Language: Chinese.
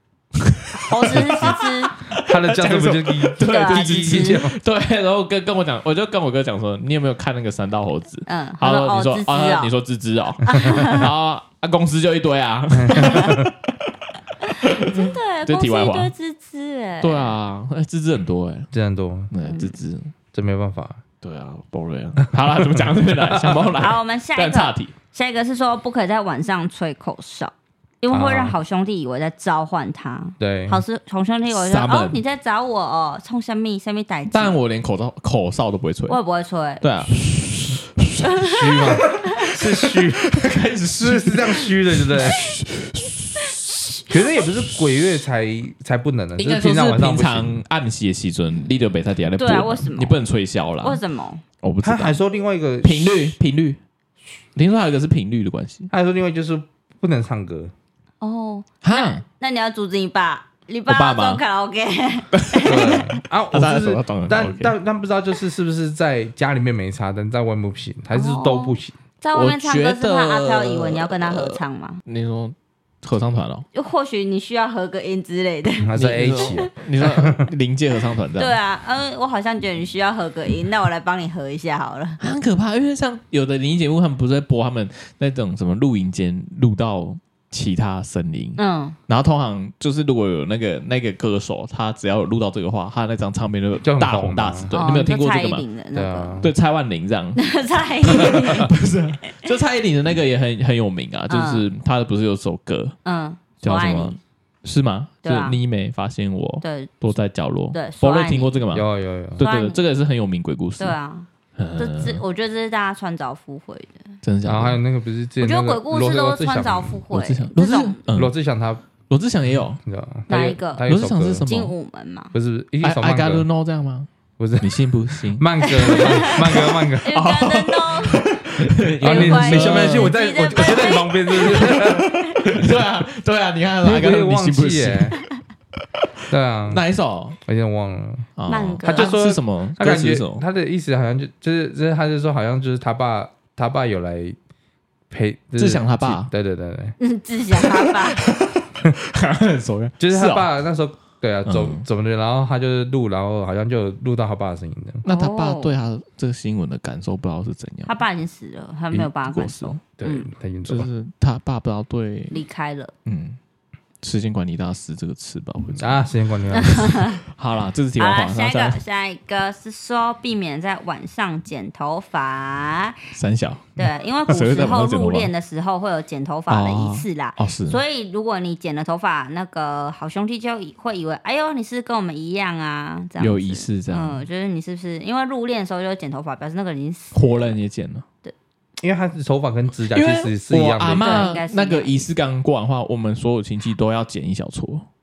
猴子是吱他的叫声不就一对啊一一一一吗？ 对，然后跟跟我讲，我就跟我哥讲说，你有没有看那个三道猴子？嗯，他他说：“你哦，说吱吱啊，哦你，说吱吱哦，然后啊公司就一堆啊，哦对，这公司题一外话堆吱吱，哎，对啊，哎吱吱很多哎，这样多，那嗯吱吱，这没办法。对啊，boring 啊。好了，怎么讲这边来？小猫来，好，我们下一但个岔，题，下一个是说不可以在晚上吹口哨，因为会让啊好兄弟以为在召唤他。对，好是好兄弟以为说傻门哦你在找我哦，冲什么什么代志？但我连口罩口哨都不会吹我，也不会吹，对啊，啊 虚吗？是虚，开始是是这样虚的，对不对？可是也不是鬼月才才不能的，应该就说平常是晚上平不行。常暗时的时阵，你就北在底下那对啊为什么你不能吹箫为啦？什么？我不知他道还说另外一个，频率频率，听说还有一个是频率的关系 他还说另外就是不能唱歌，哦，哈。”那你要阻止你爸你爸爸妈做卡拉 OK，对啊，我他当然就手要是当然，嗯但 OK 但但不知道就是是不是在家里面没差，但在外面不行，还哦是都不行。在外面唱歌我是觉得怕阿飘以为你要跟他合唱吗？你说合唱团哦，就或许你需要合个音之类 的。还是 A 起啊，你说临界合唱团这对样，啊，嗯，我好像觉得你需要合个音，那我来帮你合一下好 了。啊很可怕。因为像有的灵异节目，他们不是在播他们那种什么录音间录到其他声音，嗯，然后通常就是如果有那个那个歌手，他只要有录到这个话，他那张唱片就就很大红红嘛大紫。对，哦你没有听过这就个蔡吗依？林的那对个啊，对，啊蔡万玲这样， 蔡依 林，不是啊，就蔡依林的那个也很很有名啊，就是她的不是有首歌嗯，我叫什爱么哦你，？是吗？就对啊是你没发现我对躲在角落。对说博爱瑞你听过这个吗？有有有，对说爱对对，你这个也是很呃有名鬼故事。对啊，这这我觉得这是大家穿凿附会的。真的假然后还有的？那个不是之我前觉得那鬼个故罗事都罗是志穿凿祥，附罗会志祥，，这罗志种祥，嗯罗，志祥他罗志祥也有。你知道吗？哪他有一个他有一罗志首祥歌是什么精武门 嘛，不是一 I 首 I 慢 gotta 歌， know 这样吗？不是？你信不信慢歌，慢歌， 慢歌。 You gotta know，啊，你有关你相不相信我系在记得我我就在你旁边，是不 是？对啊，对啊，你看我 I 有 gotta 点你忘信不记信？耶。对啊，哪一首？我有点忘了。哦慢歌他就他说是什么？他歌感词觉是什么？他的意思好像就就是就是，他就说好像就是他爸他爸有来陪志祥他爸对对对对，嗯 志祥他爸， 很熟呀，就是啊是他哦爸那时候对啊，走嗯走的，然后他就录，然后好像就有录到他爸的声音的。那他爸哦对他这个新闻的感受不知道是怎样他，爸已经死了，他没有办法过感世受，对嗯，太严重就了。是他爸不知道对离开了。嗯时间管理大师这个词吧会怎样。啊，时间 管理啊，好啦，这是题好外了，话，下那一再个，来下一个是说避免在晚上剪头发，三小对，因 为古谁会嗯在时候晚上剪头入发殓的时候会有剪头发的仪式啦。哦是，所以，如果你剪了头发，那个好兄弟就以会以为，哎呦，你是不是跟我们一样啊，这样子有仪式这样，嗯，就是你是不是因为入殓的时候就剪头发，表示那个人已经死活人也剪了，因为他的头发跟指甲因啊其为实是一我样阿的。对妈应该是一那样个仪式刚过完的话，我们所有亲戚都要剪一小撮，